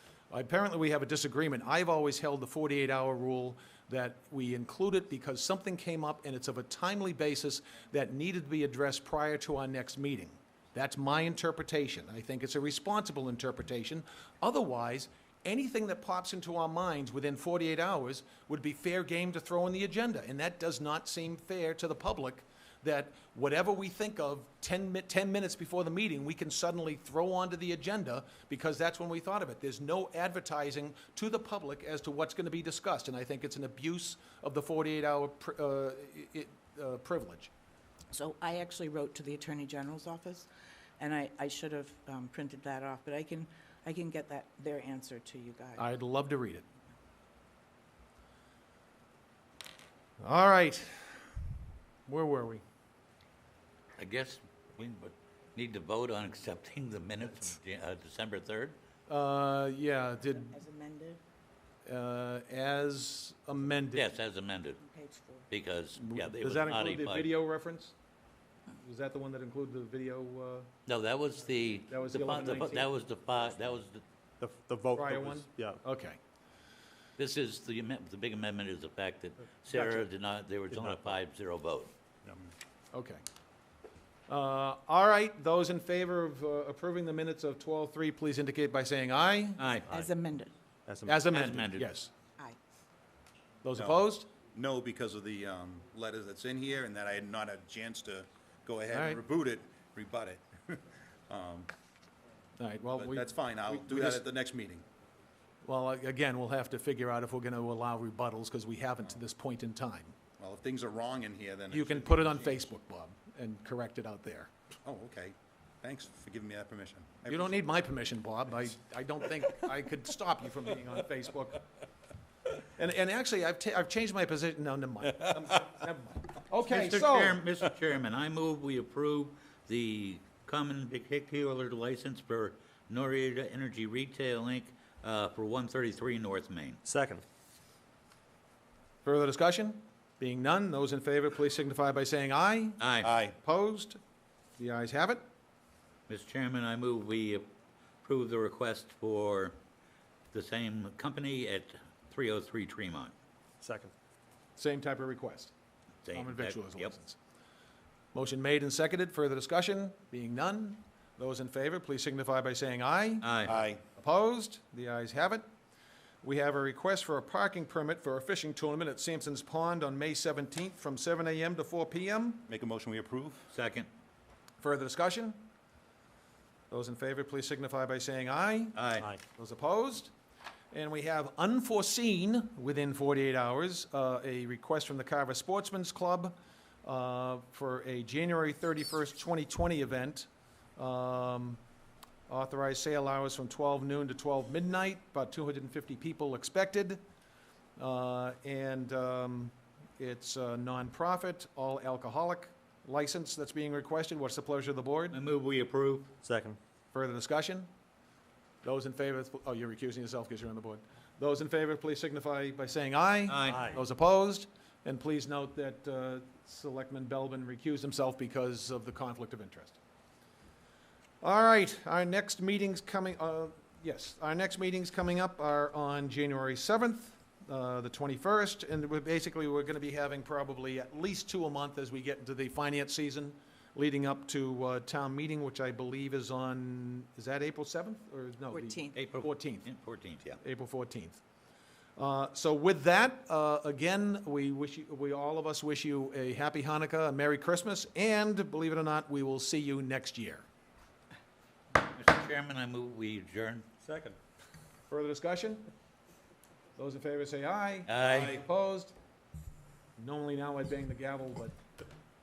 Apparently, we have a disagreement. I've always held the 48-hour rule that we include it because something came up and it's of a timely basis that needed to be addressed prior to our next meeting. That's my interpretation. I think it's a responsible interpretation. Otherwise, anything that pops into our minds within 48 hours would be fair game to throw on the agenda, and that does not seem fair to the public that whatever we think of 10, mi- 10 minutes before the meeting, we can suddenly throw onto the agenda because that's when we thought of it. There's no advertising to the public as to what's going to be discussed, and I think it's an abuse of the 48-hour pri- uh, i- i- uh, privilege. So I actually wrote to the Attorney General's office, and I, I should have um, printed that off, but I can, I can get that, their answer to you guys. I'd love to read it. All right. Where were we? I guess we would need to vote on accepting the minutes from Jan- uh, December 3rd. Uh, yeah, did, As amended, uh, as amended. Yes, as amended, on page four. because, yeah, it Does was that modified. include the video reference? Was that the one that included the video, uh? No, that was the, That was the the fi- the fi- 11-19? that was the, fi- that was, the- The, the vote. that Prior was- one? Yeah. Okay. this is, the amendment, the big amendment is the fact that Sarah did not, there was only a five-zero vote. Okay. Uh, All right, those in favor of uh, approving the minutes of 12:03, please indicate by saying aye. Aye. As amended, As a- As amended, amended. yes. aye. Those No. opposed? No, because of the um, letter that's in here and that I had not had a chance to go ahead All and right. reboot it, rebut it. All right, well, But we... that's fine, I'll we- do we that just- at the next meeting. Well, a- again, we'll have to figure out if we're going to allow rebuttals, because we haven't to this point in time. Well, if things are wrong in here, then. You should can be put it on changed. Facebook, Bob, and correct it out there. Oh, okay. Thanks for giving me that permission. I You don't appreciate need my permission, Bob. I, I don't think I could stop you from being on Facebook. And, and actually, I've, ta- I've changed my position, no, never mind. Um, Never mind. Okay, Mr. so... Chair- Mr. Chairman, I move we approve the common vehicular license for Norita Energy Retail, Inc., uh, for 133 North Main. Second. Further discussion? Being none, those in favor, please signify by saying aye. it. Aye. Aye. Opposed? The ayes have it. Mr. Chairman, I move we approve the request for the same company at 303 Tremont. Second. Same type of request. Same Common type- victuals yep. license. Motion made and seconded. Further discussion? Being none, those in favor, please signify by saying aye. Aye. Aye. Opposed? The ayes have it. We have a request for a parking permit for a fishing tournament at Sampson's Pond on May 17th from 7 a.m. to 4 p.m. Make a motion, we approve? Second. Further discussion? Those in favor, please signify by saying aye. Aye. Those opposed? And we have unforeseen, within 48 hours, uh, a request from the Carver Sportsman's Club uh, for a January 31st, 2020 event. Um, Authorized sale hours from 12 noon to 12 midnight, about 250 people expected. Uh, And um, it's a nonprofit, all alcoholic license that's being requested. What's the pleasure of the board? I move we approve. Second. Further discussion? Those in favor, oh, you're recusing yourself because you're on the board. Those in favor, please signify by saying aye. Aye. Those opposed? And please note that uh, Selectman Belbin recused himself because of the conflict of interest. All right, our next meetings coming, uh, yes, our next meetings coming up are on January 7th, uh, the 21st, and we're basically, we're going to be having probably at least two a month as we get into the finance season leading up to uh, town meeting, which I believe is on, is that April 7th or no? the- 14th. April 14th. Yeah, 14th, yeah. April 14th. Uh, So with that, uh, again, we wish, you- we, all of us wish you a happy Hanukkah, a Merry Christmas, and believe it or not, we will see you next year. Mr. Chairman, I move we adjourn. Second. Further discussion? Those in favor say aye. Aye. Opposed? Normally now I'd bang the gavel, but